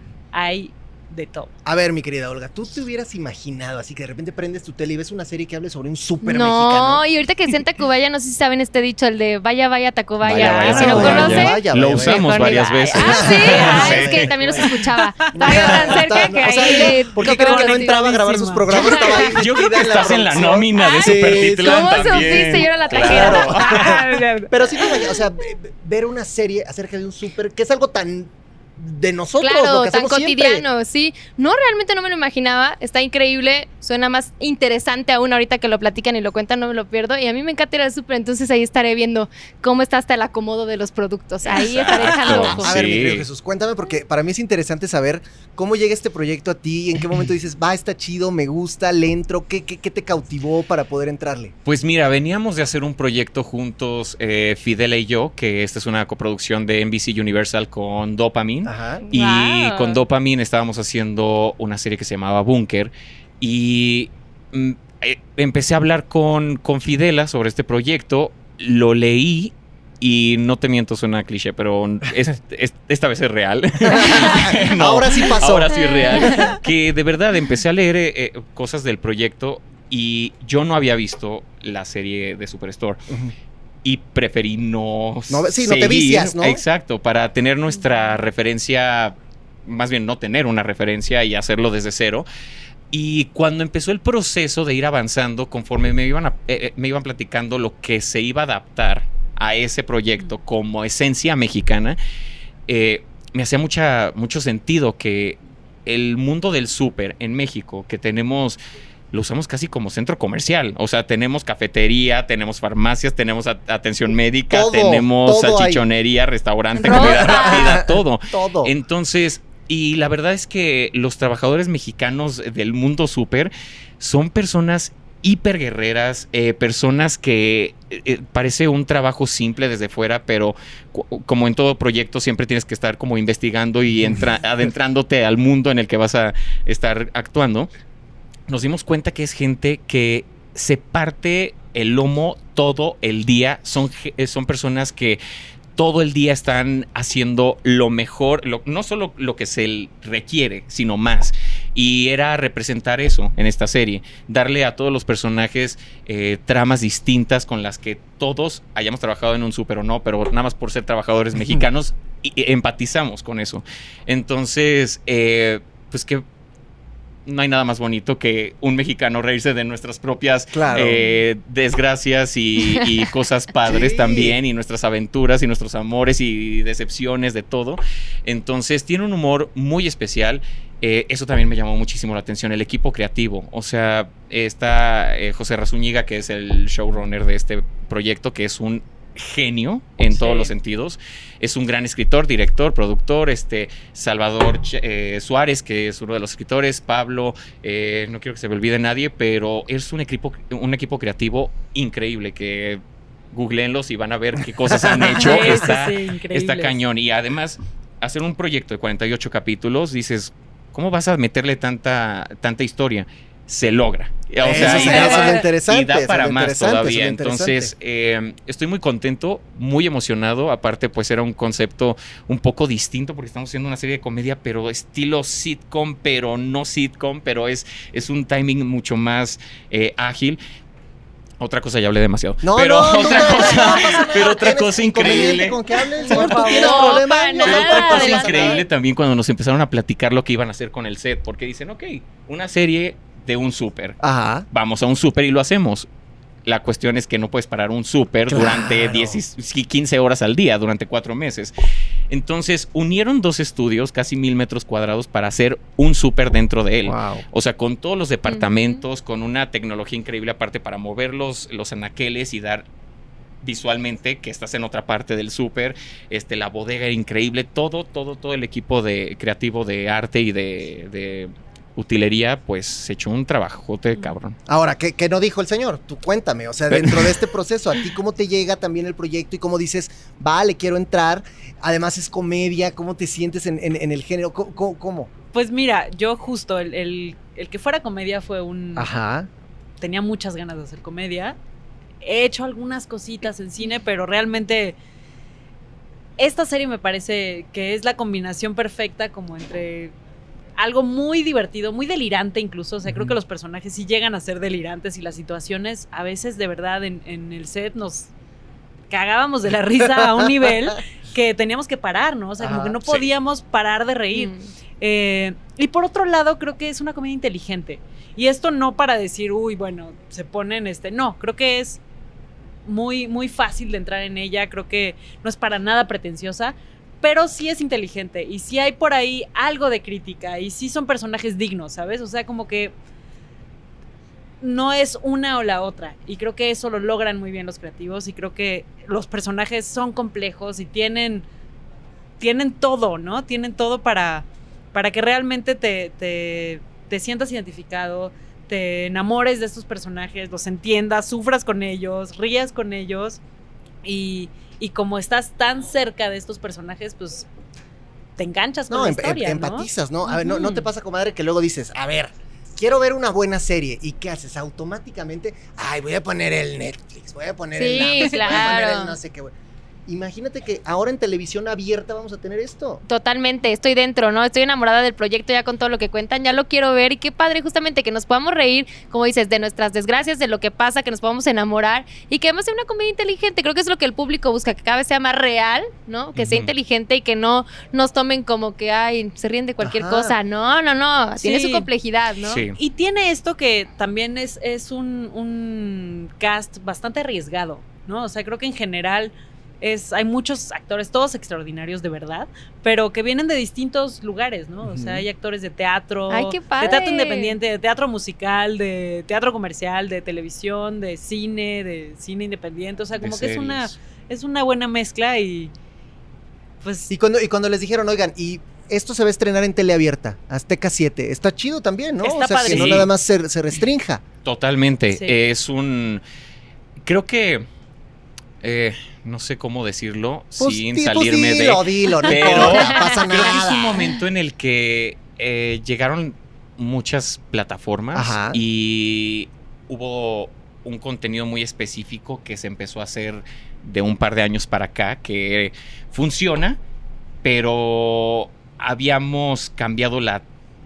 hay de todo. A ver, mi querida Olga, ¿tú te hubieras imaginado así que de repente prendes tu tele y ves una serie que hable sobre un super mexicano? No, y ahorita que sienta Tacubaya, no sé si saben este dicho, el de vaya, vaya, Vaya, Tacubaya. vaya, si lo Tacubaya. conoce, Vaya, vaya, Lo vaya. usamos mejor ni varias vaya. veces. Ah, sí, Ah, Sí. es que también los escuchaba. No, Estaba tan cerca que no, o sea, ahí. ¿Por qué topé creen que no con- entraba a grabar sus programas? Estaba ahí Yo creo metida que estás en la producción. nómina de Ay, Supertitlán Ah, ¿Cómo también. supiste? Yo era la taquera. Ah, Claro. Pero sí, me imagino, o sea, ve- ve- ver una serie acerca de un súper, que es algo tan de nosotros, lo Claro, que tan hacemos siempre. cotidiano, sí. No, realmente no me lo imaginaba. Está increíble. Suena más interesante aún ahorita que lo platican y lo cuentan, no me lo pierdo. Y a mí me encanta ir al súper, entonces ahí estaré viendo cómo está hasta el acomodo de los productos. Ahí estaré echando Exacto. ojo. A ver, mi Sí. querido Jesús, cuéntame, porque para mí es interesante saber cómo llega este proyecto a ti, en qué momento dices, va, está chido, me gusta, le entro, ¿qué, qué, qué te cautivó para poder entrarle? Pues mira, veníamos de hacer un proyecto juntos, eh, Fidela y yo, que esta es una coproducción de NBC Universal con Dopamine. Ajá. Y Wow. con Dopamine estábamos haciendo una serie que se llamaba Bunker. Y mm, eh, empecé a hablar con, con Fidela sobre este proyecto. Lo leí y no te miento, suena cliché, pero es- es- esta vez es real. No. Ahora sí pasó. Ahora sí es real. Que de verdad empecé a leer eh, eh, cosas del proyecto y yo no había visto la serie de Superstore Ujú. y preferí no. No, sí, no te seguir. vicias, ¿no? Exacto, para tener nuestra referencia, más bien no tener una referencia y hacerlo desde cero. Y cuando empezó el proceso de ir avanzando, conforme me iban, a- eh, eh, me iban platicando lo que se iba a adaptar a ese proyecto como esencia mexicana, eh, me hacía mucha, mucho sentido que el mundo del súper en México, que tenemos, lo usamos casi como centro comercial. O sea, tenemos cafetería, tenemos farmacias, tenemos at- atención médica, Todo, tenemos todo hay. salchichonería, restaurante, Ropa. comida rápida, todo. Ah, Todo. Entonces, y la verdad es que los trabajadores mexicanos del mundo súper son personas hiperguerreras, eh, personas que eh, eh, parece un trabajo simple desde fuera, pero cu- como en todo proyecto siempre tienes que estar como investigando y entra- adentrándote al mundo en el que vas a estar actuando. Nos dimos cuenta que es gente que se parte el lomo todo el día, son, ge- eh, son personas que todo el día están haciendo lo mejor, lo- no solo lo que se l- requiere, sino más. Y era representar eso en esta serie, darle a todos los personajes eh, tramas distintas con las que todos hayamos trabajado en un súper o no, pero nada más por ser trabajadores mexicanos, y- y empatizamos con eso. Entonces, eh, pues que no hay nada más bonito que un mexicano reírse de nuestras propias Claro. eh, desgracias y, y cosas padres Sí. también, y nuestras aventuras y nuestros amores y decepciones de todo. Entonces tiene un humor muy especial. Eh, eso también me llamó muchísimo la atención, el equipo creativo. O sea, está eh, José Razúñiga, que es el showrunner de este proyecto, que es un genio en todos Sí. los sentidos. Es un gran escritor, director, productor, este Salvador Ch- eh, Suárez, que es uno de los escritores, Pablo, eh, no quiero que se me olvide nadie, pero es un equipo, un equipo creativo increíble que googleenlos y van a ver qué cosas han hecho. Sí, sí, Está, sí, increíble. está cañón. Y además, hacer un proyecto de 48 capítulos, dices, ¿cómo vas a meterle tanta, tanta historia? Se logra. O eso, sea, es- y eso daba- es lo y interesante. y da eso es para lo más interesante, eso es lo todavía. interesante. Entonces, eh, estoy muy contento, muy emocionado. Aparte, pues era un concepto un poco distinto porque estamos haciendo una serie de comedia, pero estilo sitcom, pero no sitcom, pero es, es un timing mucho más eh, ágil. Otra cosa, ya hablé demasiado. No, pero no, no, otra no, no, no cosa, pasa nada. pero otra ¿Tienes cosa inconveniente increíble. con que hable el señor? ¿Tú Por tienes favor. problema? No, para tampoco Otra nada, pasa cosa adelante. increíble también cuando nos empezaron a platicar lo que iban a hacer con el set, porque dicen, ok, una serie de un súper. Ajá. Vamos a un súper y lo hacemos. La cuestión es que no puedes parar un súper Claro. durante 10 y 15 horas al día, durante cuatro meses. Entonces, unieron dos estudios, casi mil metros cuadrados, para hacer un súper dentro de él. Wow. O sea, con todos los departamentos, con una tecnología increíble aparte para mover los, los anaqueles y dar visualmente que estás en otra parte del súper, este, la bodega era increíble, todo, todo, todo el equipo de creativo de arte y de, de utilería, pues se echó un trabajote, cabrón. Ahora, ¿qué, qué no dijo el señor? Tú cuéntame, o sea, dentro de este proceso, ¿a ti cómo te llega también el proyecto y cómo dices, vale, quiero entrar? Además es comedia, ¿cómo te sientes en, en- en el género? ¿Cómo? cómo- cómo? Pues mira, yo justo, el, el- el que fuera comedia fue un... Ajá. Tenía muchas ganas de hacer comedia. He hecho algunas cositas en cine, pero realmente esta serie me parece que es la combinación perfecta como entre algo muy divertido, muy delirante incluso. O sea, creo Ujú. que los personajes sí llegan a ser delirantes y las situaciones a veces de verdad en, en el set nos cagábamos de la risa a un nivel que teníamos que parar, ¿no? O sea, como Ajá, que no sí. podíamos parar de reír. Mm. Eh, y por otro lado, creo que es una comedia inteligente. Y esto no para decir, uy, bueno, se ponen este. No, creo que es muy, muy fácil de entrar en ella. Creo que no es para nada pretenciosa. Pero sí es inteligente. Y sí hay por ahí algo de crítica. Y sí son personajes dignos, ¿sabes? O sea, como que. No es una o la otra. Y creo que eso lo logran muy bien los creativos. Y creo que los personajes son complejos y tienen. Tienen todo, ¿no? Tienen todo para para que realmente te, te- te sientas identificado, te enamores de estos personajes, los entiendas, sufras con ellos, rías con ellos. Y, y como estás tan cerca de estos personajes, pues te enganchas con No, la em- em- historia, ¿no? empatizas, ¿no? A ver, no, no te Ujú. pasa, comadre, que luego dices, a ver, quiero ver una buena serie. ¿Y qué haces? Automáticamente, ay, voy a poner el Netflix, voy a poner el Sí, Amazon, voy a poner claro. el no sé qué. güey. Imagínate que ahora en televisión abierta vamos a tener esto. Totalmente, estoy dentro, ¿no? Estoy enamorada del proyecto ya con todo lo que cuentan, ya lo quiero ver y qué padre justamente que nos podamos reír, como dices, de nuestras desgracias, de lo que pasa, que nos podamos enamorar y que además sea una comedia inteligente. Creo que es lo que el público busca, que cada vez sea más real, ¿no? Que sea Ujú. inteligente y que no nos tomen como que, ay, se ríen de cualquier Ajá. cosa. No, no, no, tiene Sí. su complejidad, ¿no? Sí. Y tiene esto que también es, es un, un cast bastante arriesgado, ¿no? O sea, creo que en general es, hay muchos actores, todos extraordinarios de verdad, pero que vienen de distintos lugares, ¿no? O sea, Ujú. hay actores de teatro, Ay, qué padre. de teatro independiente, de teatro musical, de teatro comercial, de televisión, de cine, de cine independiente. O sea, de como que es una, series. es una buena mezcla y pues Y cuando, y cuando les dijeron, oigan, y esto se va a estrenar en teleabierta, Azteca 7, está chido también, ¿no? Está o sea, que no padrísimo. nada más se, se restrinja. Totalmente. Sí. Es un. Creo que. eh, no sé cómo decirlo sin di- salirme de. Pues, dilo, dilo, no Pero- importa, pasa Creo que es un nada. momento en el que eh, llegaron muchas plataformas Ajá. y hubo un contenido muy específico que se empezó a hacer de un par de años para acá que funciona, pero habíamos cambiado la,